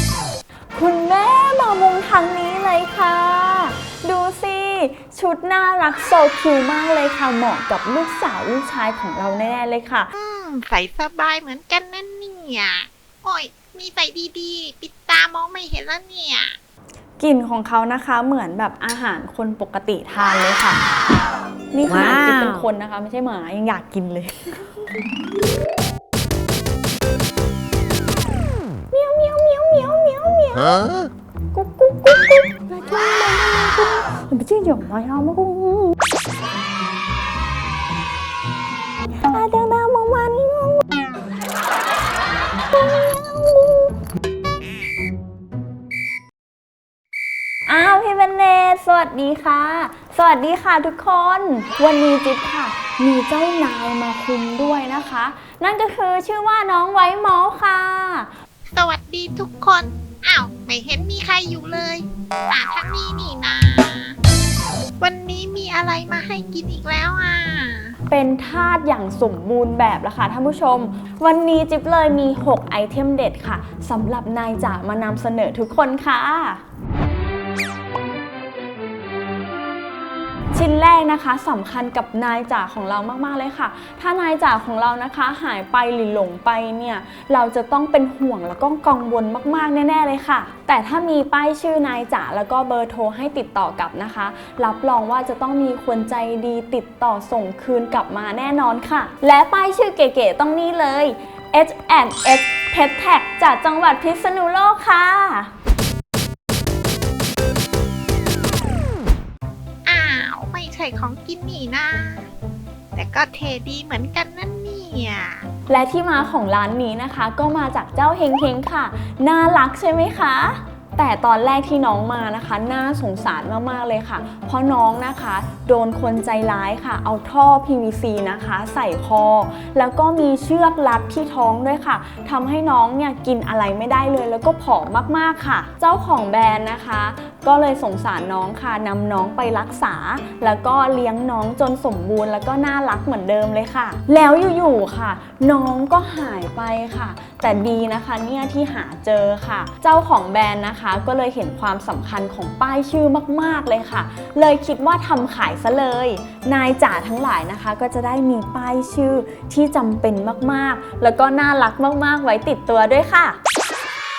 คุณแม่มามุงทางนี้เลยค่ะ ดูสิ ชุดน่ารักโซคิวมากเลยค่ะ เหมาะกับลูกสาวลูกชายของเราแน่ๆเลยค่ะ อืม ใส่สบายเหมือนกันนั่นเนี่ย โอ้ย มีใส่ดีๆ ปิดตามองไม่เห็นแล้วเนี่ย กลิ่นของเขานะคะเหมือนแบบอาหารคนปกติทานเลยค่ะ นี่ขนาดว้าวกินเป็นคนนะคะ ไม่ใช่หมายังอยากกินเลยเมียวเมียวเมียวเมียวเมียวเมียวกุ๊กกุ๊กกุ๊กกุ๊กมาจ้ามากุ๊กมันไม่ใช่หยองน้อยเอามากุ๊กอาเดินมา วัสดีค่ะ สวัสดีค่ะทุกคน วันนี้จิ๊บค่ะ มีเจ้านายมาคุมด้วยนะคะ นั่นก็คือชื่อว่าน้องไว้เมาส์ค่ะ สวัสดีทุกคน อ้าว ไม่เห็นมีใครอยู่เลยอ่าทั้งนี้นี่นา วันนี้มีอะไรมาให้กินอีกแล้วอะ เป็นทาสอย่างสมบูรณ์แบบแล้วค่ะท่านผู้ชม วันนี้จิ๊บเลยมี 6 ไอเทมเด็ดค่ะสำหรับนายจ๋ามานำเสนอทุกคนค่ะ ชิ้นแรกนะคะสำคัญกับนายจ๋าของเรามากๆเลยค่ะ ถ้านายจ๋าของเรานะคะหายไปหรือหลงไปเนี่ยเราจะต้องเป็นห่วงแล้วก็กังวลมากๆ แน่ ๆ เลยค่ะ แต่ถ้ามีป้ายชื่อนายจ๋าแล้วก็เบอร์โทรให้ติดต่อกลับนะคะ รับรองว่าจะต้องมีคนใจดีติดต่อส่งคืนกลับมาแน่นอนค่ะ และป้ายชื่อเก๋ๆต้องนี่เลย H&H Pet Tag จากจังหวัดพิษณุโลกค่ะ ใส่ของกินนี่นะ แต่ก็เทดีเหมือนกันนั่นเนี่ย และที่มาของร้านนี้นะคะ ก็มาจากเจ้าเฮงเฮงค่ะ น่ารักใช่ไหมคะ แต่ตอนแรกที่น้องมานะคะ น่าสงสารมากๆเลยค่ะ เพราะน้องนะคะ โดนคนใจร้ายค่ะ เอาท่อ PVC นะคะ ใส่คอ แล้วก็มีเชือกรัดที่ท้องด้วยค่ะทำให้น้องเนี่ยกินอะไรไม่ได้เลย แล้วก็ผอมมากๆค่ะ เจ้าของแบรนด์นะคะ ก็เลยสงสารน้องค่ะนำน้องไปรักษา แล้วก็เลี้ยงน้องจนสมบูรณ์ แล้วก็น่ารักเหมือนเดิมเลยค่ะ แล้วอยู่ๆค่ะ น้องก็หายไปค่ะ แต่ดีนะคะเนี่ยที่หาเจอค่ะ เจ้าของแบรนด์นะคะ ก็เลยเห็นความสำคัญของป้ายชื่อมากๆเลยค่ะ เลยคิดว่าทำขายซะเลย นายจ๋าทั้งหลายนะคะ ก็จะได้มีป้ายชื่อที่จำเป็นมากๆ แล้วก็น่ารักมากๆ ไว้ติดตัวด้วยค่ะ